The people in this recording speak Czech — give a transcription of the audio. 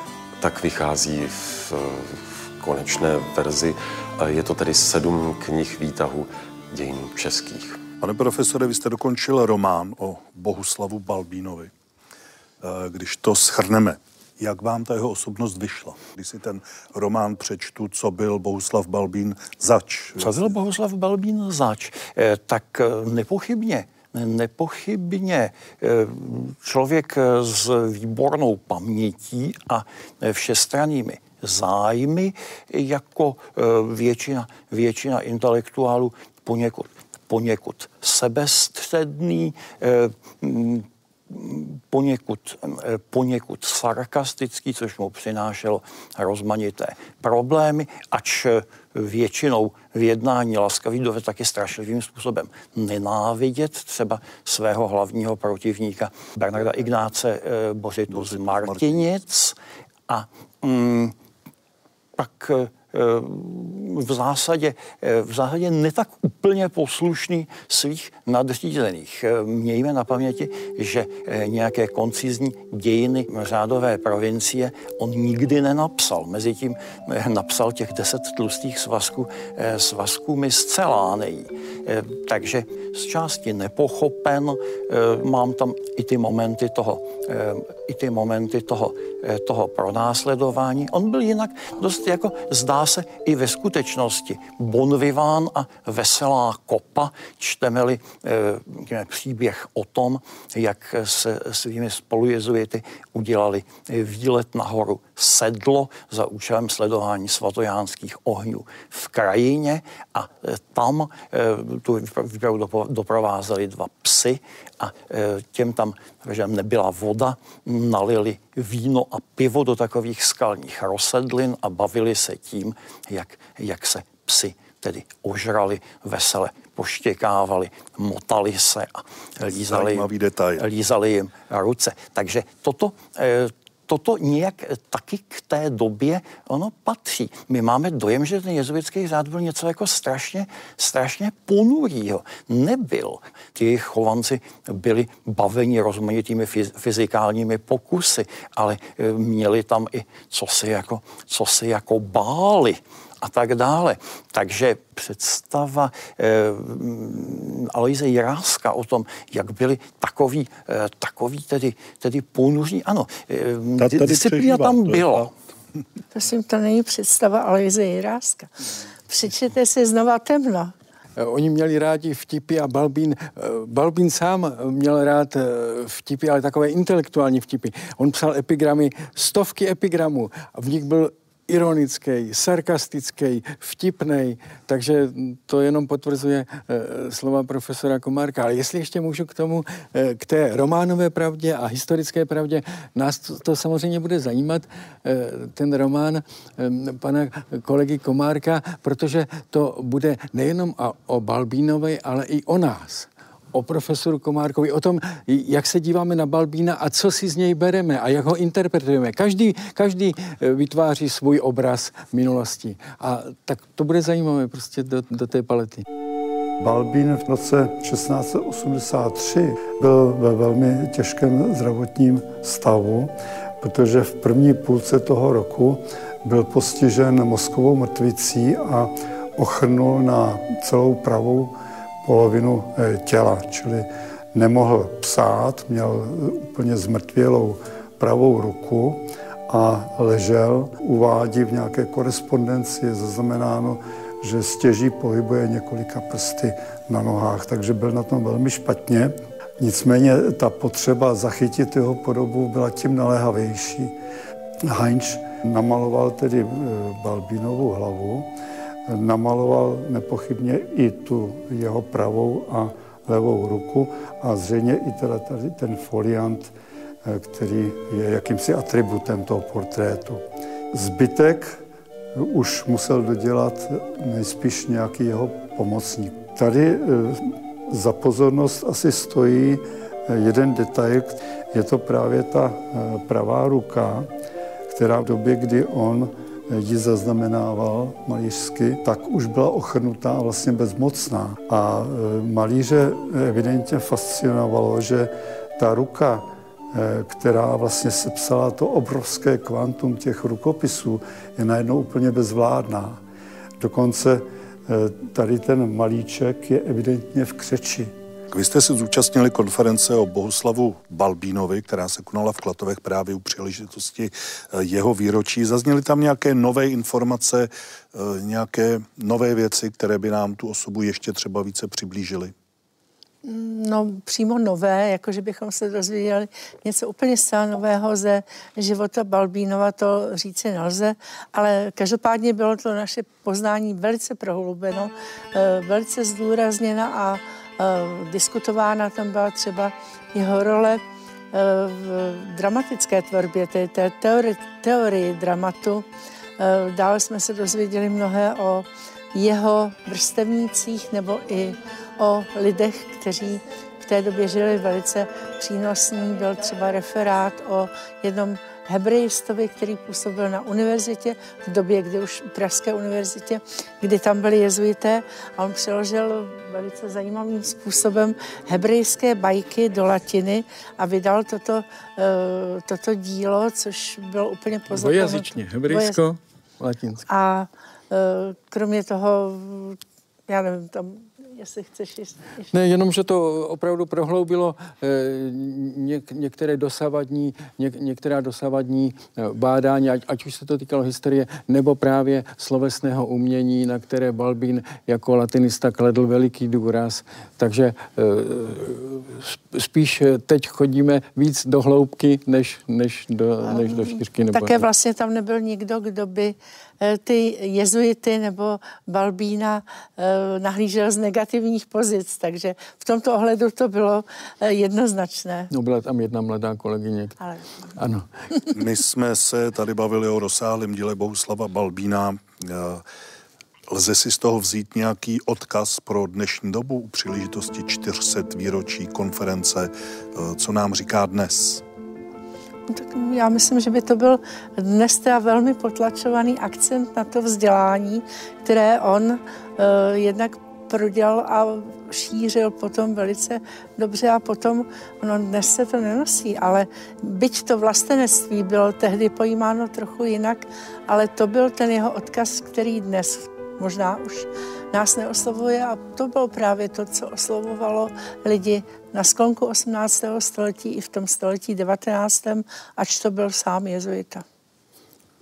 tak vychází v, v konečné verzi. Je to tedy sedm knih výtahu dějin českých. Pane profesore, vy jste dokončil román o Bohuslavu Balbínovi. Eh, když to schrneme, jak vám ta jeho osobnost vyšla? Když si ten román přečtu, co byl Bohuslav Balbín zač. Co byl Bohuslav Balbín zač? Eh, tak eh, nepochybně nepochybně člověk s výbornou pamětí a všestranými zájmy jako většina, většina intelektuálů poněkud poněkud sebestředný, eh, poněkud, eh, poněkud sarkastický, což mu přinášelo rozmanité problémy, ač většinou v jednání laskavý dovede taky strašlivým způsobem nenávidět třeba svého hlavního protivníka Bernarda Ignáce eh, Bořitu z Martinic a mm, pak v zásadě, v zásadě netak úplně poslušný svých nadřízených. Mějme na paměti, že nějaké koncizní dějiny řádové provincie on nikdy nenapsal. Mezitím napsal těch deset tlustých svazků, svazků mi zcela nejí. Takže z části nepochopen, mám tam i ty momenty toho, i ty momenty toho, toho pronásledování. On byl jinak dost jako zdá se i ve skutečnosti. Bon vivant a veselá kopa, čteme-li e, příběh o tom, jak se svými spolujezuity udělali výlet nahoru sedlo za účelem sledování svatojánských ohňů v krajině a eh, tam e, tu výpravu doprovázeli dva psy a e, těm tam, že nebyla voda, nalili víno a pivo do takových skalních rozsedlin a bavili se tím, jak, jak se psy tedy ožrali vesele, poštěkávali, motali se a lízali, lízali jim ruce. Takže toto, e, toto nějak taky k té době ono patří. My máme dojem, že ten jezuitský řád byl něco jako strašně, strašně ponurýho. Nebyl. Ti chovanci byli baveni rozmanitými fyzikálními pokusy, ale e, měli tam i cosi jako, cosi jako báli a tak dále. Takže představa eh, Aloise Jiráska o tom, jak byli takový, eh, takový tedy, tedy ponuří, ano, eh, disciplína tam bylo. Prosím, to není představa Aloise Jiráska. Přečtěte si znova temno. Eh, oni měli rádi vtipy a Balbín, eh, Balbín sám měl rád vtipy, ale takové intelektuální vtipy. On psal epigramy, stovky epigramů a v nich byl ironický, sarkastický, vtipný, takže to jenom potvrzuje e, slova profesora Komárka. Ale jestli ještě můžu k tomu, e, k té románové pravdě a historické pravdě, nás to, to samozřejmě bude zajímat, e, ten román e, pana kolegy Komárka, protože to bude nejenom o, o Balbínovi, ale i o nás o profesoru Komárkovi, o tom, jak se díváme na Balbína a co si z něj bereme a jak ho interpretujeme. Každý, každý eh, vytváří svůj obraz minulosti. A tak to bude zajímavé prostě do, do té palety. Balbín v roce 1683 byl ve velmi těžkém zdravotním stavu, protože v první půlce toho roku byl postižen mozkovou mrtvicí a ochrnul na celou pravou polovinu eh, těla, čili nemohl psát, měl úplně zmrtvělou pravou ruku a ležel, uvádí v nějaké korespondenci, je zaznamenáno, že stěží pohybuje několika prsty na nohách, takže byl na tom velmi špatně. Nicméně ta potřeba zachytit jeho podobu byla tím naléhavější. Heinz namaloval tedy eh, Balbínovou hlavu, namaloval nepochybně i tu jeho pravou a levou ruku a zřejmě i teda tady ten foliant, eh, který je jakýmsi atributem toho portrétu. Zbytek už musel dodělat nejspíš nějaký jeho pomocník. Tady eh, za pozornost asi stojí eh, jeden detail, je to právě ta pravá ruka, která v době, kdy on ji zaznamenával malířsky, tak už byla ochrnutá a vlastně bezmocná. A e, malíře evidentně fascinovalo, že ta ruka, e, která vlastně sepsala to obrovské kvantum těch rukopisů, je najednou úplně bezvládná. Dokonce e, tady ten malíček je evidentně v křeči. Vy jste se zúčastnili konference o Bohuslavu Balbínovi, která se konala v Klatovech právě u příležitosti eh, jeho výročí. Zazněly tam nějaké nové informace, eh, nějaké nové věci, které by nám tu osobu ještě třeba více přiblížily? No, přímo nové, jako že bychom se dozvěděli něco úplně zcela nového ze života Balbínova, to říci nelze, ale každopádně bylo to naše poznání velice prohlubeno, eh, velice zdůrazněna a diskutována tam byla třeba jeho role eh, v dramatické tvorbě, té, té teorii, teorii dramatu. Eh, dále jsme se dozvěděli mnohé o jeho vrstevnících nebo i o lidech, kteří v té době žili velice přínosný. Byl třeba referát o jednom hebrejistovi, který působil na univerzitě v době, kdy už v Pražské univerzitě, kdy tam byli jezuité a on přeložil velice zajímavým způsobem hebrejské bajky do latiny a vydal toto, uh, toto dílo, což bylo úplně pozoruhodné. Dvojazyčně, hebrejsko, latinské. A uh, kromě toho, já nevím, tam jestli chceš ještě. Ne, jenom, že to opravdu prohloubilo eh, něk, některé dosavadní, něk, některá dosavadní eh, bádání, ať, ať už se to týkalo historie, nebo právě slovesného umění, na které Balbín jako latinista kledl veliký důraz. Takže eh, spíš teď chodíme víc do hloubky, než, než, do, než do šířky. Nebo Také vlastně tam nebyl nikdo, kdo by ty jezuity nebo Balbína eh, nahlížel z negativních pozic, takže v tomto ohledu to bylo eh, jednoznačné. No byla tam jedna mladá kolegyně. Ale... Ano. My jsme se tady bavili o rozsáhlém díle Bohuslava Balbína. Lze si z toho vzít nějaký odkaz pro dnešní dobu u příležitosti 400 výročí konference, co nám říká dnes? Tak já myslím, že by to byl dnes teda velmi potlačovaný akcent na to vzdělání, které on uh, jednak prodělal a šířil potom velice dobře a potom, no dnes se to nenosí, ale byť to vlastenectví bylo tehdy pojímáno trochu jinak, ale to byl ten jeho odkaz, který dnes možná už nás neoslovuje a to bylo právě to, co oslovovalo lidi na sklonku 18. století i v tom století 19. ač to byl sám jezuita.